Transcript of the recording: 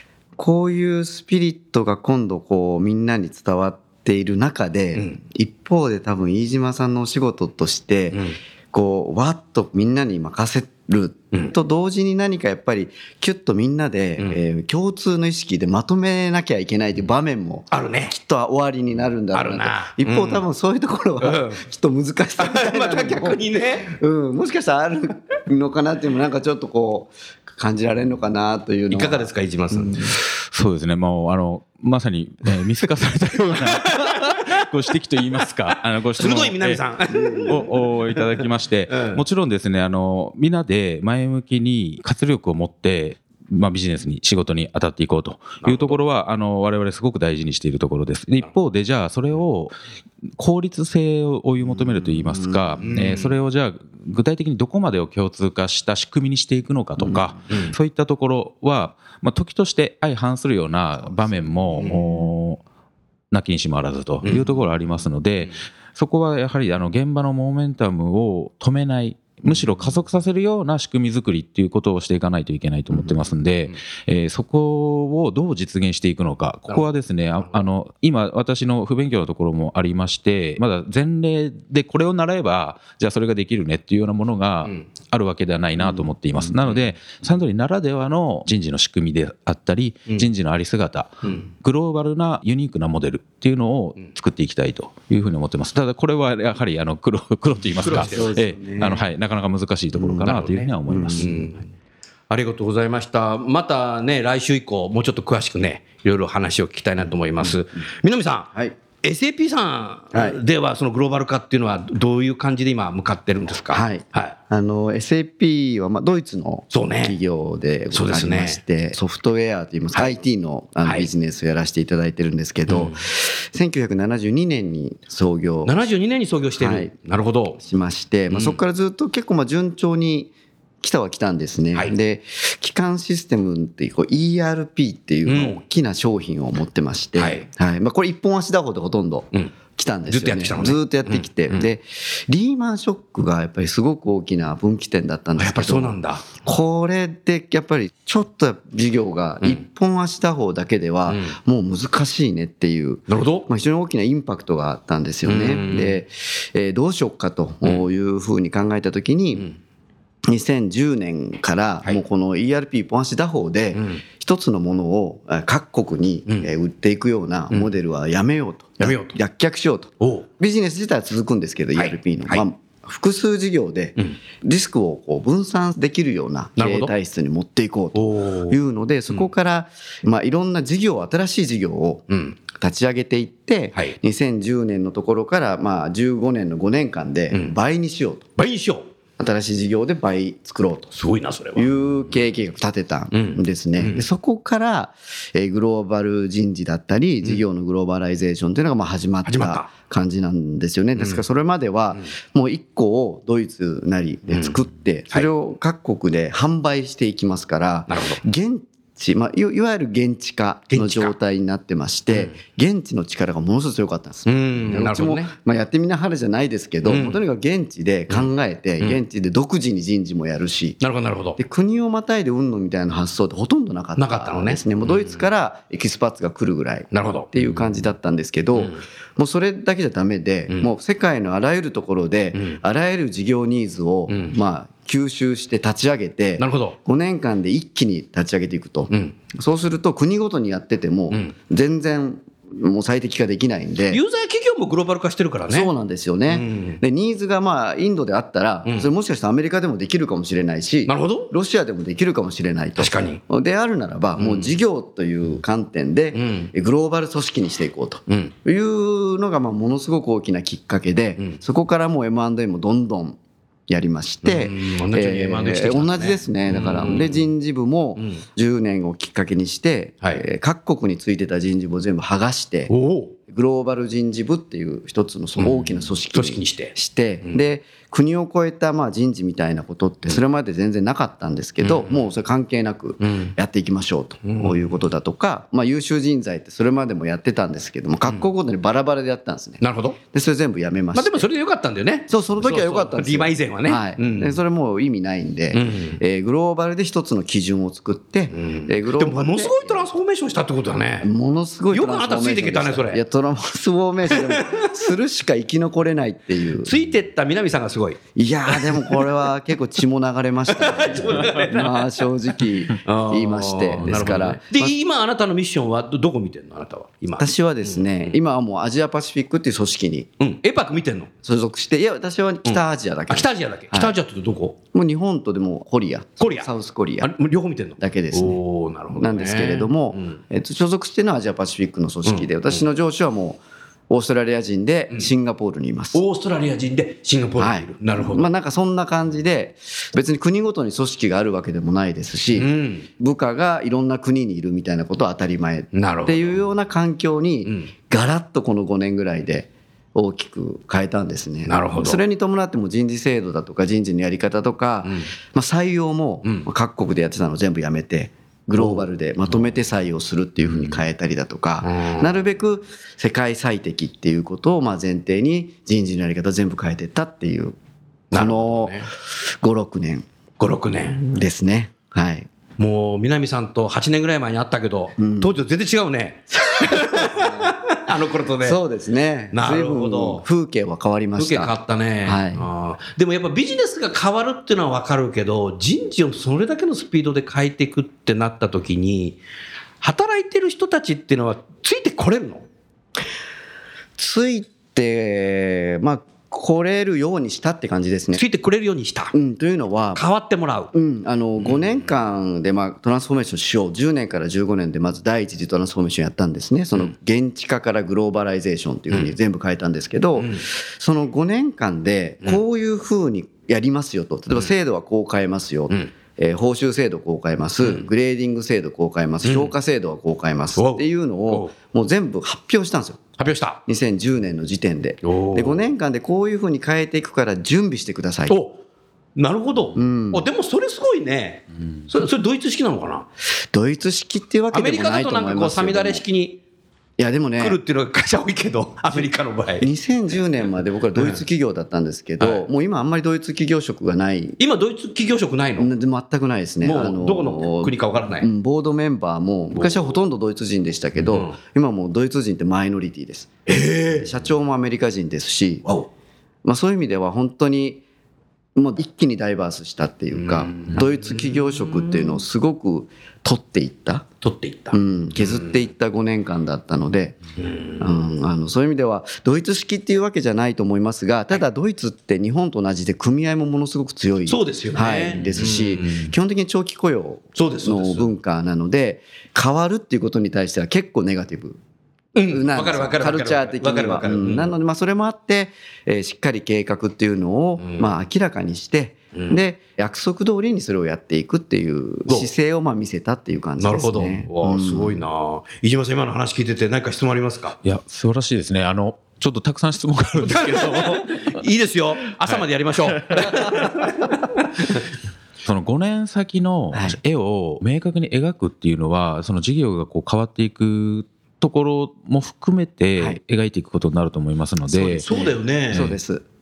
こういうスピリットが今度こうみんなに伝わっている中で、うん一方で多分飯島さんのお仕事として、うんこうわっとみんなに任せるうんと同時に何かやっぱりキュッとみんなで、うんえー共通の意識でまとめなきゃいけないという場面もある ね。きっと終わりになるんだろうなあとるな一う方ん多分そういうところは、うん きっと難しさみたいなのも また逆にね。うん、もしかしたらあるのかなっていうのもなんかちょっとこう感じられるのかなというのいはかがですか、飯島さん。そうですね、もうあのまさに、えー見透かされた ようなご指摘と言いますか、あのご質問鋭い南さんえーを おいただきまして、うんもちろんですね、あのみんなで前向きに活力を持って、まあ、ビジネスに仕事に当たっていこうというところはあの我々すごく大事にしているところです。で一方でじゃあそれを効率性を追い求めるといいますか、えうんーそれをじゃあ具体的にどこまでを共通化した仕組みにしていくのかとか、うんそういったところは、まあ、時として相反するような場面も、おーなきにしもあらずというところありますので、そこはやはりあの現場のモメンタムを止めないむしろ加速させるような仕組み作りっていうことをしていかないといけないと思ってますんで、えーそこをどう実現していくのかここはですねああの今私の不勉強なところもありましてまだ前例でこれを習えばじゃあそれができるねっていうようなものがうんあるわけではないなと思っています、なのでサンドリーならではの人事の仕組みであったり、うん人事のあり姿、グローバルなユニークなモデルっていうのを作っていきたいというふうに思ってます。ただこれはやはりあの黒黒と言いますか、そうでえすえよねあのはいなかなか難しいところかなというふうには思います。うんありがとうございました。またね、来週以降、もうちょっと詳しくね、いろいろ話を聞きたいなと思います。南さん、はい SAP さはんでは、そのグローバル化っていうのは、どういう感じで今、向かってるんですか。はいあの SAP はまあドイツのそうね企業でそごうでざすいねまして、ソフトウェアといいますか、IT のあの、はいビジネスをやらせていただいてるんですけど、1972年に創業72年に創業してる。はいなるほど。しまして、まあ、そこからずっと結構まあ順調に来たは来たんですね、はいで基幹システムっていうこう ERP っていううんまあ大きな商品を持ってまして、はいまあ、これ一本足打法でほとんどうん来たんですよ、ねずっとやってきたのねずっとやってきて、でリーマンショックがやっぱりすごく大きな分岐点だったんでやすっけぱどりそうなんだ。これでやっぱりちょっと事業が一本足打法だけではもう難しいねっていうなるほど。まあ、非常に大きなインパクトがあったんですようんね。で、えーどうしようかというふうに考えた時に、 2010年からはいもうこの ERP ポン足打法でうん一つのものをえー各国にうんえー売っていくようなモデルはやめようとやめようと逆逆却しようとおうビジネス自体は続くんですけどはい ERP のはいまあ複数事業でうんリスクをこう分散できるようななるほ経営ど体質に持っていこうとおいううのでそこからまあいろんな事業新しい事業をうん立ち上げていってはい2010年のところからまあ15年の5年間うでん倍にしようと倍にしよ新しい事業で倍作ろうと。うすごいなそれはいう経営計画立てたんですね。うんうんでそこから、えーグローバル人事だったり、事業のグローバライゼーションというのがまあ始まっ始まったた感じなんですよね。ですからそれまでは、もう1個をドイツなりで作って、それを各国で販売していきますから、なるほど現地、まあ、いわいわゆる現地化の現地化状態になってまして、現地の力がものすごく強かったんです。うんなうるちほどもね、まあ、やってみなはれじゃないですけど、うんとにかく現地で考えて、うん現地で独自に人事もやるし、なるほどなるほどで国をまたいでうんぬみたいな発想ってほとんどなかったなかったのねですねもうドイツからエキスパッツが来るぐらいっなるほどていう感じだったんですけど、うんもうそれだけじゃダメで、うんもう世界のあらゆるところで、うんあらゆる事業ニーズを、うんまあ、吸収して立ち上げてなるほど5年間で一気に立ち上げていくと、うんそうすると国ごとにやってても、うん全然もう最適化できないんで。ユーザー企業もグローバル化してるからねそうなんですよね、うんでニーズがまあインドであったら、うんそれもしかしたらアメリカでもできるかもしれないしなるほどロシアでもできるかもしれないと確かにであるならばもう事業という観点で、うんえグローバル組織にしていこうと。うんいうのがまあものすごく大きなきっかけで、うんそこからもう M&A もどんどんやりまして、うん同じように M&A してきたんですね同じですねだから、うんで人事部もうん10年をきっかけにして、はいえー各国についてた人事部を全部剥がして、おおグローバル人事部っていう一つのその大きな組織組織にしてしてうんで国を超えたまあ人事みたいなことってそれまで全然なかったんですけどうんもうそれ関係なくうんやっていきましょうとうんこういうことだとかまあ優秀人材ってそれまでもやってたんですけども各国ごとにバラバラでやったんですねなるほどでそれ全部やめままあしでたもそれでよかったんだよねそうその時は良かったんですよそうそうリーマン以前はねはいうんでそれもう意味ないんでうんえーグローバルで一つの基準を作ってんえーグロでーもバルものすごいトランスフォーメーションしたってことだねものすごいよくあなたついていけたねトランスフォーメーションそれでしいやトランスフォーメーションでもするしか生き残れないっていう ついてった南さんがすごいいやーでもこれは結構血も流れました ね、まあ正直言いましてあーですかなら、るほどねで今あなたのミッションはどどこ見てんのあなたは今私はですね、今はもうアジアパシフィックっていう組織にうんエパック見てんの所属していや私は北アジアだけ、あ北アジアだけはい北アジアってどこもう日本とでもコリアコリアサウスコリあアもう両方見てんのだけですねおーなるほどねなんですけれども、うんえっと、所属してるのはアジアパシフィックの組織で、うん私の上司はもうオーストラリア人でシンガポールにいます、オーストラリア人でシンガポールにいるなるほどまあなんかそんな感じで別に国ごとに組織があるわけでもないですし、うん部下がいろんな国にいるみたいなことは当たり前っなるほどていうような環境うにんガラッとこの5年ぐらいで大きく変えたんですね。なるほどそれに伴っても人事制度だとか人事のやり方とか、うんまあ、採用もうん各国でやってたのを全部やめて。グローバルでまとめて採用するっていうふうに変えたりだとか、うんなるべく世界最適っていうことをまあ前提に人事のやり方全部変えてったっていう、なるほこどのね5、6年56年ですね。はい。もう南さんと8年ぐらい前に会ったけど、うん当時と全然違う ねあの頃とねそうですね。なるほど随分風景は変わりま受しけた。変わったね、はいあーでもやっぱビジネスが変わるっていうのは分かるけど人事をそれだけのスピードで変えていくってなった時に働いてる人たちっていうのはついてこれるのついて、まあ、来れるようにしたって感じですねつ。いてくれるようにしたうん、というのは、変わってもらううん、あの5年間で、まあ、トランスフォーメーションしよう10年から15年でまず第一次トランスフォーメーションやったんですねその現地化からグローバライゼーションというふうに全部変えたんですけど、うんその5年間でこういうふうにやりますよと例えば制度はこう変えますよ、うんえー報酬制度こう変えます、グレーディング制度こう変えます、評価制度はこう変えますおうっていうのおうをもう全部発表したんですよ。発表した2010年の時点で。で、おー5年間でこういうふうに変えていくから準備してください。おなるほど、んあでもそれすごいね、それそれドイツ式なのかなドイツ式っていうわアけメでリカもなだいととな思んかいこまうすよさみだでれも式にいや、でもね来、るっていうのが会社多いけどアメリカの場合2010年まで僕らドイツ企業だったんですけはいど、もう今あんまりドイツ企業職がない、今ドイツ企業職ないの、全くないですね。もあのうどこの国かわからない、うんボードメンバーも昔はほとんどドイツ人でしたけど、うん今もうドイツ人ってマイノリティです、社長もアメリカ人ですし、わおまあ、そういう意味では本当にもう一気にダイバースしたっていうかドイツ企業職っていうのをすごく取っていった、取っていった。うん、削っていった5年間だったので、うん、あのそういう意味ではドイツ式っていうわけじゃないと思いますがただドイツって日本と同じで組合もものすごく強いそうですよねはい、ですし、基本的に長期雇用そうですそうですの文化なので変わるっていうことに対しては結構ネガティブうんなわんかでするよわかる。カルチャー的わかにるわは。かうる。んなので、まあ、それもあって、えーしっかり計画っていうのを、まあ、明らかにして、で、約束通りにそれをやっていくっていう姿勢を、まあ、見せたっていう感じなでるほすど。ね。わあ、すごいな。飯島さん、今の話聞いてて、何か質問あります かいや、素晴らしいですね。あの、ちょっとたくさん質問があるんですけど、いいですよ。朝までやりましょう。その5年先のはい絵を明確に描くっていうのは、その事業がこう変わっていくところも含めはてい描いていくことになると思いますので、そうだよね。そうです。